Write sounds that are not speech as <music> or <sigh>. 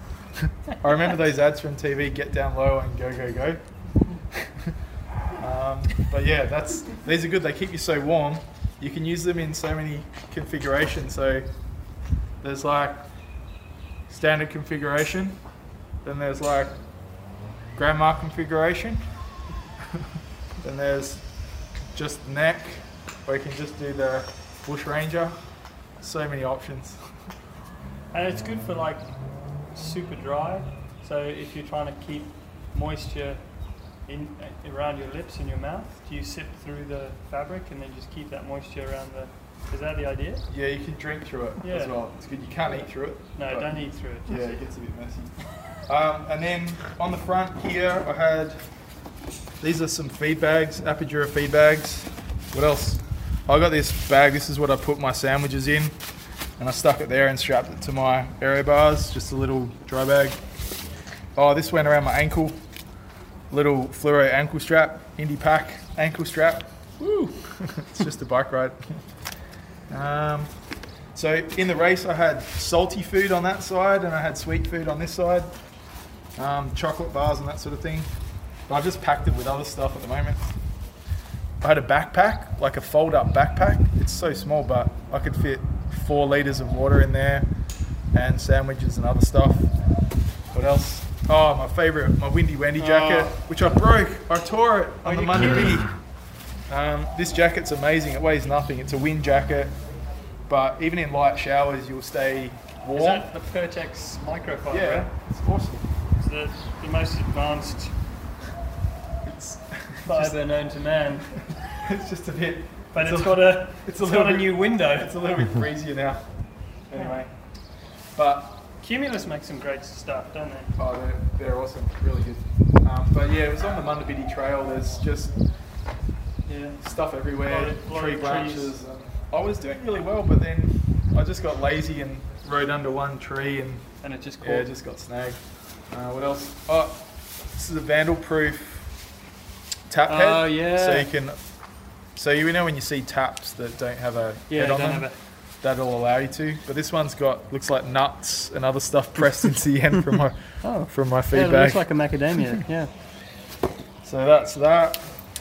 I remember those ads from TV: "Get down low and go go go." <laughs> um, but yeah, that's these are good. They keep you so warm. You can use them in so many configurations. So there's like standard configuration, then there's like grandma configuration. then there's just neck, or you can just do the bush ranger. So many options. And it's good for like super dry. So if you're trying to keep moisture in around your lips and your mouth, do you sip through the fabric and then just keep that moisture around the? Is that the idea? Yeah, you can drink through it Yeah. as well. It's good. You can't eat through it. No, but- don't eat through it. Yeah, it gets a bit messy. Um, and then on the front here, I had these are some feed bags, Apogura feed bags. What else? I got this bag. This is what I put my sandwiches in, and I stuck it there and strapped it to my aero bars. Just a little dry bag. Oh, this went around my ankle. Little fluoro ankle strap, indie pack ankle strap. Woo! <laughs> it's just a bike ride. <laughs> Um, so in the race, I had salty food on that side, and I had sweet food on this side, um, chocolate bars and that sort of thing. But I've just packed it with other stuff at the moment. I had a backpack, like a fold-up backpack. It's so small, but I could fit four liters of water in there, and sandwiches and other stuff. What else? Oh, my favorite, my Windy Wendy jacket, Oh. which I broke. I tore it on Are the you Monday. kidding? Um, this jacket's amazing. It weighs nothing. It's a wind jacket, but even in light showers, you'll stay warm. Is that the Pertex microfiber? yeah, it's awesome. It's the, the most advanced It's, fiber known to man. <laughs> it's just a bit. But it's it's a- got a it's it's, a got little a new window. It's a little bit breezier now. Anyway, but Cumulus makes some great stuff, don't they? Oh, they're, they're awesome, really good. Um, but yeah, it was on the Mundabidi Trail. There's just Yeah. stuff everywhere, Lot of- lot tree of trees. branches. And I was doing really well, but then I just got lazy and rode under one tree and And it just caught. yeah, just got snagged. Uh, what else? Oh, this is a vandal proof tap head. Oh, yeah. So you can, so you know when you see taps that don't have a yeah, head on don't them, have it. that'll allow you to. But this one's got looks like nuts and other stuff pressed into the end from my <laughs> Oh, from my yeah, feedback. it looks like a macadamia. <laughs> yeah. so that's that.